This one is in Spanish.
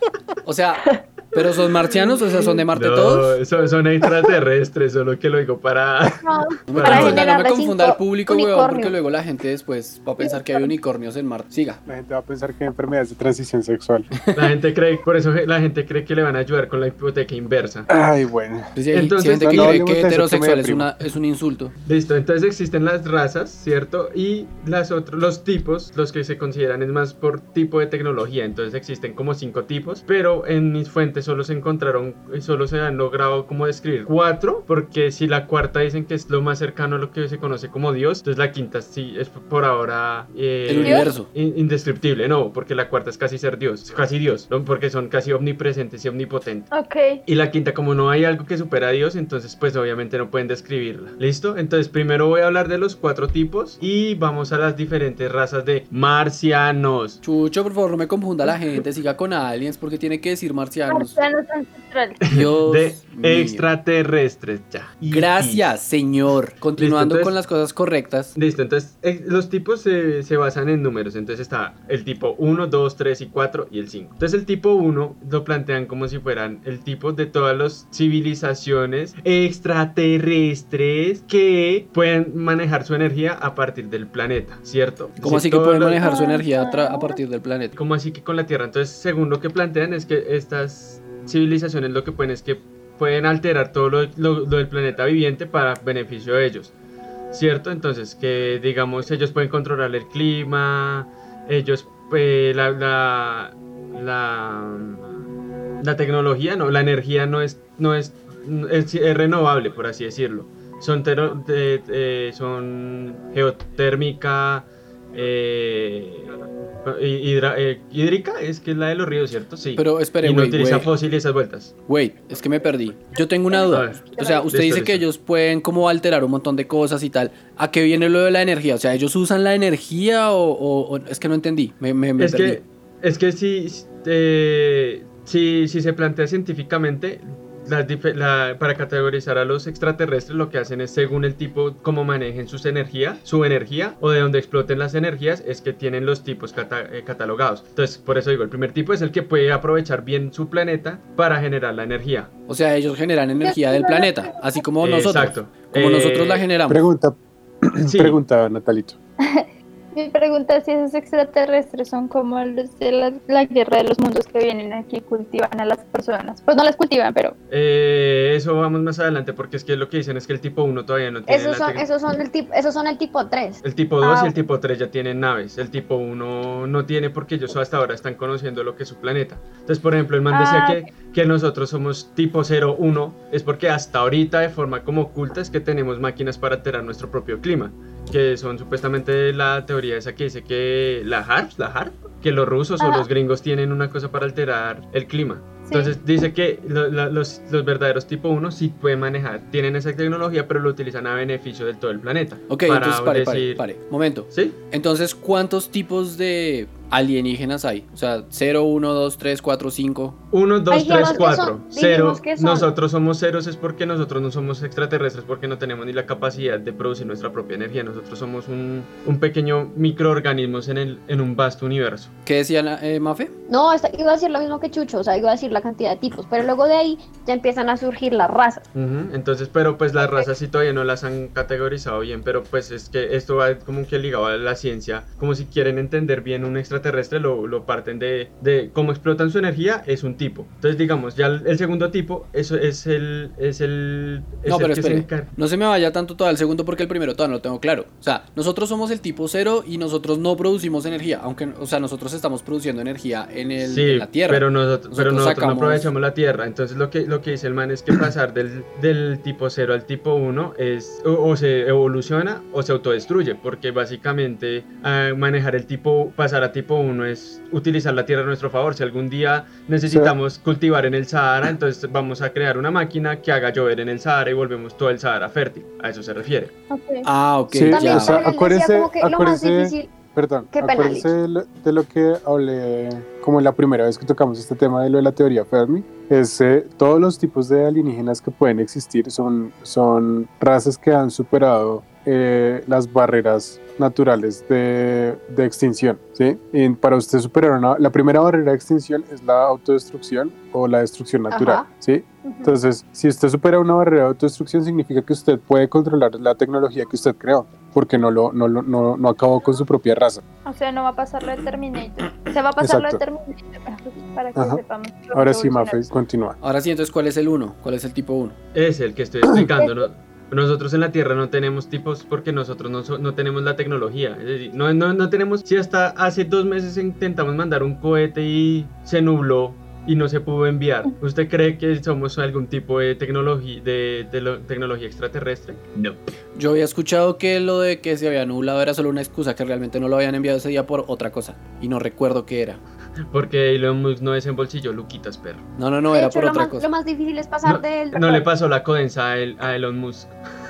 O sea, Pero son marcianos, o sea, son de Marte No, todos. son, son extraterrestres, solo que lo digo para. No, No me, Para confunda- no generar me de confunda cinco el público, weón, unicornio. porque luego la gente después va a pensar que hay unicornios en Marte. Siga. La gente va a pensar que hay enfermedades de transición sexual. La gente cree, por eso la gente cree que le van a ayudar con la hipoteca inversa. Ay, bueno. Pues, si hay- si hay Entonces, gente que no, cree no, que no, heterosexual no, es, una, es un insulto. Listo, entonces existen las razas, ¿cierto? Y las otros, los tipos, los que se consideran es más por tipo de tecnología, entonces existen como cinco tipos, pero en mis fuentes solo se encontraron, solo se han logrado como describir cuatro, porque si la cuarta dicen que es lo más cercano a lo que se conoce como Dios, entonces la quinta sí es por ahora... eh, El universo. in- Indescriptible, no, porque la cuarta es casi ser Dios, casi Dios, ¿no? porque son casi omnipresentes y omnipotentes. Ok. Y la quinta, como no hay algo que supera a Dios, entonces pues obviamente no pueden describirla. ¿Listo? Entonces primero voy a hablar de los cuatro tipos y vamos a las diferentes razas de marcianos. Chucho, por favor, no me confunda la gente. Siga con aliens porque tiene que decir marcianos. Marcianos ancestrales. Dios. De mío. extraterrestres, ya. Y- Gracias, señor. Continuando entonces- con las cosas correctas. y- Listo, entonces eh, los tipos se, se basan en números, entonces está el tipo 1, 2, 3 y 4 y el 5. Entonces el tipo 1 lo plantean como si fueran el tipo de todas las civilizaciones extraterrestres que pueden manejar su energía a partir del planeta, ¿cierto? ¿Cómo Sí, así que todas pueden las- manejar su energía a, tra- a partir del planeta? como así que con la Tierra? Entonces, según lo que plantean es que estas civilizaciones lo que pueden es que pueden alterar todo lo, lo- lo del planeta viviente para beneficio de ellos, ¿cierto? Entonces, que digamos, ellos pueden controlar el clima, ellos, eh, la, la, la, la tecnología, no, la energía no es, no es, es- es renovable, por así decirlo. Son, tero- de- eh, son geotérmica, eh, hi- hidra- eh, hídrica, es que es la de los ríos, ¿cierto? Sí. Pero espere, y no güey, utiliza güey, fósiles esas vueltas. güey, es que me perdí. Yo tengo una A duda. ver. O sea, usted Listo, dice que listo. ellos pueden como alterar un montón de cosas y tal. ¿A qué viene lo de la energía? O sea, ¿ellos usan la energía o...? o- o- es que no entendí, me, me- me Es perdí. que, es que si, eh, si, si se plantea científicamente, las dife- la- para categorizar a los extraterrestres lo que hacen es según el tipo, cómo manejen sus energías, su energía o de donde exploten las energías, es que tienen los tipos cata- eh, catalogados. Entonces, por eso digo, el primer tipo es el que puede aprovechar bien su planeta para generar la energía. O sea, ellos generan energía del planeta, así como nosotros. Exacto. Como Eh, nosotros la generamos. Pregunta, Sí. pregunta, Natalito. Mi pregunta es si esos extraterrestres son como los de la, la guerra de los mundos que vienen aquí y cultivan a las personas. Pues no las cultivan, pero Eh, eso vamos más adelante porque es que lo que dicen es que el tipo 1 todavía no tiene Esos la son, tec- esos son el tipo, esos son el tipo 3. El tipo 2 Ah. y el tipo 3 ya tienen naves. El tipo 1 no tiene porque ellos hasta ahora están conociendo lo que es su planeta. Entonces, por ejemplo, el man decía Ah, que, que nosotros somos tipo 0-1 es porque hasta ahorita de forma como oculta es que tenemos máquinas para alterar nuestro propio clima. Que son supuestamente la teoría esa que dice que la HARP, la HARP, que los rusos o Ajá. los gringos tienen una cosa para alterar el clima. sí. Entonces dice que lo- la- los, los verdaderos tipo 1 sí pueden manejar, tienen esa tecnología, pero lo utilizan a beneficio del todo el planeta. Ok, Para entonces pare, decir- pare, pare. Momento. ¿Sí? Entonces, ¿cuántos tipos de alienígenas hay? O sea, 0, 1, 2, 3, 4, 5. 1, 2, dijimos 3, que 4. son, dijimos 0. que son. Nosotros somos ceros es porque nosotros no somos extraterrestres, porque no tenemos ni la capacidad de producir nuestra propia energía. Nosotros somos un, un pequeño microorganismo en, el, en un vasto universo. ¿Qué decía la- eh, Mafe? No, está- iba a decir lo mismo que Chucho, o sea, iba a decir la cantidad de tipos, pero luego de ahí ya empiezan a surgir las razas. Ujú, Entonces, pero pues las razas sí todavía no las han categorizado bien, pero pues es que esto va como que ligado a la ciencia, como si quieren entender bien un extraterrestre, lo, lo parten de, de cómo explotan su energía, es un tipo. Entonces, digamos, ya el, el segundo tipo, eso es el... Es el es No, el pero que se espere. encar- No se me vaya tanto todo el segundo porque el primero todavía no lo tengo claro. O sea, nosotros somos el tipo 0 y nosotros no producimos energía. Aunque, o sea, nosotros estamos produciendo energía en, el, en la Tierra. Pero nosotros, Nosotros pero nosotros sacamos- no aprovechamos la tierra. Entonces lo que, lo que dice el man es que pasar del, del tipo 0 al tipo 1 es o, o se evoluciona o se autodestruye. Porque básicamente ah, manejar el tipo, pasar a tipo 1 es utilizar la tierra a nuestro favor. Si algún día necesitamos cultivar en el Sahara, entonces vamos a crear una máquina que haga llover en el Sahara y volvemos todo el Sahara fértil. A eso se refiere. Ok. Ah, ok, Sí, También ya. o sea, pero él acuérdense- decía como que lo más acuérdense- difícil, Perdón, Qué pena, acuérdense de lo, de lo que hablé como la primera vez que tocamos este tema de lo de la teoría Fermi. Es, eh, todos los tipos de alienígenas que pueden existir son, son razas que han superado eh, las barreras naturales de, de extinción. ¿sí? Y para usted superar una- la primera barrera de extinción es la autodestrucción o la destrucción natural. Ajá. ¿sí? Entonces, si usted supera una barrera de autodestrucción, significa que usted puede controlar la tecnología que usted creó, porque no, lo, no, lo- no, no acabó con su propia raza. O sea, no va a pasar lo de Terminator. Se va a pasar lo de Exacto. Terminator. Para que Ajá. sepamos. lo Ahora sí, revolucionario. Mafe, continúa. Ahora sí, entonces, ¿cuál es el 1? ¿Cuál es el tipo 1? Es el que estoy explicando. ¿no? Nosotros en la Tierra no tenemos tipos porque nosotros no, so- no tenemos la tecnología. Es decir, no, no, no tenemos. Si hasta hace dos meses intentamos mandar un cohete y se nubló y no se pudo enviar, ¿usted cree que somos algún tipo de, tecnología de, de lo- tecnología extraterrestre? No. Yo había escuchado que lo de que se había nublado era solo una excusa, que realmente no lo habían enviado ese día por otra cosa. Y no recuerdo qué era. Porque Elon Musk no desembolsilló Luquitas, perro. No, no, no, de era hecho, por lo otra más, lo cosa. más difícil es pasar No, del... no le pasó la codensa a, el- a Elon Musk.